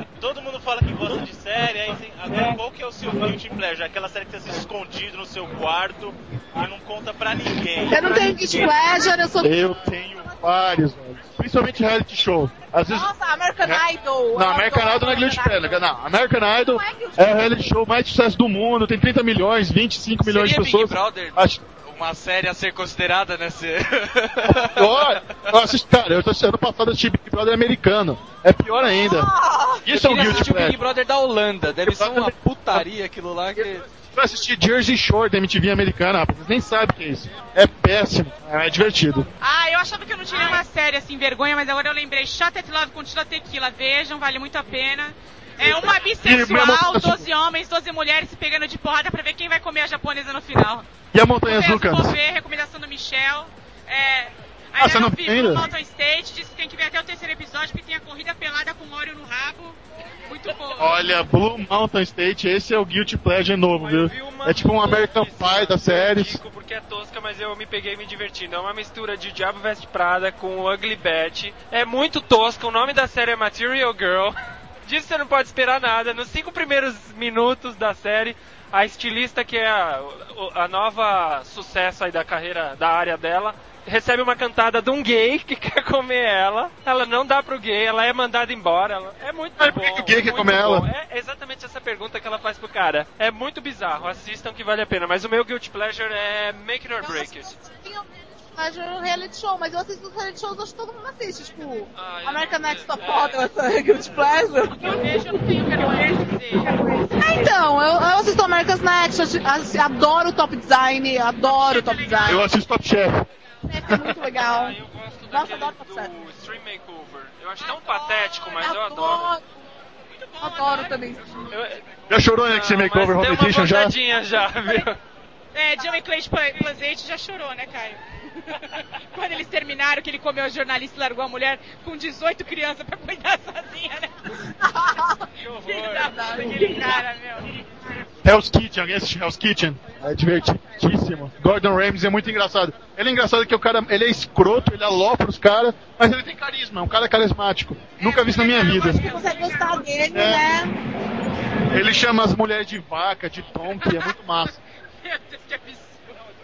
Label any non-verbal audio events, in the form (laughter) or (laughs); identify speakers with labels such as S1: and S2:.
S1: Todo mundo fala que gosta de série, aí tem- agora qual que é o seu guilty pleasure? Aquela série que você assiste escondido no seu quarto e não conta pra ninguém.
S2: Eu não tenho guilty pleasure, eu sou...
S3: Eu tenho vários, velho. Principalmente reality show. Às vezes. É.
S2: Nossa, American Idol.
S3: Não, American Idol não é Guilty Pleasure. Não, American Idol é o reality show mais sucesso do mundo. Tem 30 milhões, 25 milhões
S4: Seria
S3: de pessoas.
S4: Big Brother
S3: Acho-
S4: uma série a ser considerada, né? Se...
S3: Olha, eu assisti- cara, eu tô assistindo ano passado eu assisti Big Brother americano. É pior ainda. Isso é um
S4: Eu queria
S3: Guilty
S4: assistir o Big
S3: Pleasure.
S4: Brother da Holanda, deve ser uma putaria aquilo lá que...
S3: Eu assisti Jersey Shore da MTV americana, rapaz. Vocês nem sabem o que é isso. É péssimo, mas é divertido.
S5: Ah, eu achava que eu não tinha uma série assim, vergonha, mas agora eu lembrei. Shot Love com Tila Tequila. Vejam, vale muito a pena. É uma bissexual, 12 homens, 12 mulheres se pegando de porrada pra ver quem vai comer a japonesa no final.
S3: E a Montanha
S5: Peso
S3: Azul, cara?
S5: Bobê, recomendação do Michel. É,
S3: Ah, você
S5: ainda
S3: não
S5: não vi
S3: viu ainda?
S5: o Mountain State, disse que tem que ver até o terceiro episódio, porque tem a corrida pelada com óleo (laughs) no rabo. Muito boa.
S3: Olha, Blue Mountain State, esse é o Guilty Pleasure novo, viu? É tipo um American Pie das séries.
S6: Tico, porque é tosca, mas eu me peguei me divertindo. É uma mistura de Diabo Veste Prada com Ugly Betty. É muito tosca. O nome da série é Material Girl. Disso você não pode esperar nada. Nos cinco primeiros minutos da série, a estilista, que é a, o- a nova sucesso aí da carreira, da área dela, recebe uma cantada de um gay que (laughs) quer comer ela. Ela não dá pro gay, ela é mandada embora. Ela- É muito
S3: Mas
S6: bom.
S3: por que que o gay quer
S6: muito
S3: comer
S6: bom.
S3: ela?
S6: É exatamente essa pergunta que ela faz pro cara. É muito bizarro, assistam que vale a pena. Mas o meu guilty pleasure é Make It or Break It.
S2: Tinha um reality show, mas eu assisto os reality shows, acho que todo mundo assiste, tipo,
S6: Ah, eu
S2: American
S6: não-
S2: Next Top
S5: É.
S2: Model, essa Guilty Pleasure.
S5: Eu vejo, eu não Então, tenho vergonha de dizer.
S2: Ah, então, eu, eu assisto America's Next, assi- assi- adoro o Top Design, adoro o Top Design.
S3: Eu assisto Top Chef.
S2: É muito legal.
S6: Ah, eu gosto
S2: Nossa,
S6: daquele
S2: adoro Top Set.
S6: do Stream Makeover. Eu acho tão patético, mas eu adoro. né?
S2: Adoro, adoro também.
S6: Eu,
S3: Já chorou, né, que você
S6: Ah, mas
S3: makeover Home
S6: deu uma
S3: Edition já?
S6: botadinha já, viu?
S5: É, Joey Clay Plus 8 já chorou, né, Caio? (laughs) Quando eles terminaram, que ele comeu a jornalista e largou a mulher com 18 crianças pra cuidar sozinha,
S2: (laughs)
S5: né?
S6: Que horror.
S5: Filho da puta, aquele
S2: né?
S5: cara, meu.
S3: (laughs) Hell's Kitchen, alguém assiste Hell's Kitchen? É divertidíssimo. Gordon Ramsay é muito engraçado. Ele é engraçado que o cara, ele é escroto, ele alopra os caras, mas ele tem carisma, é um cara carismático. Nunca vi isso na minha vida.
S2: Você consegue gostar dele,
S3: É.
S2: né?
S3: Ele chama as mulheres de vaca, de tonto, e é muito massa.
S5: Meu Deus, que absurdo.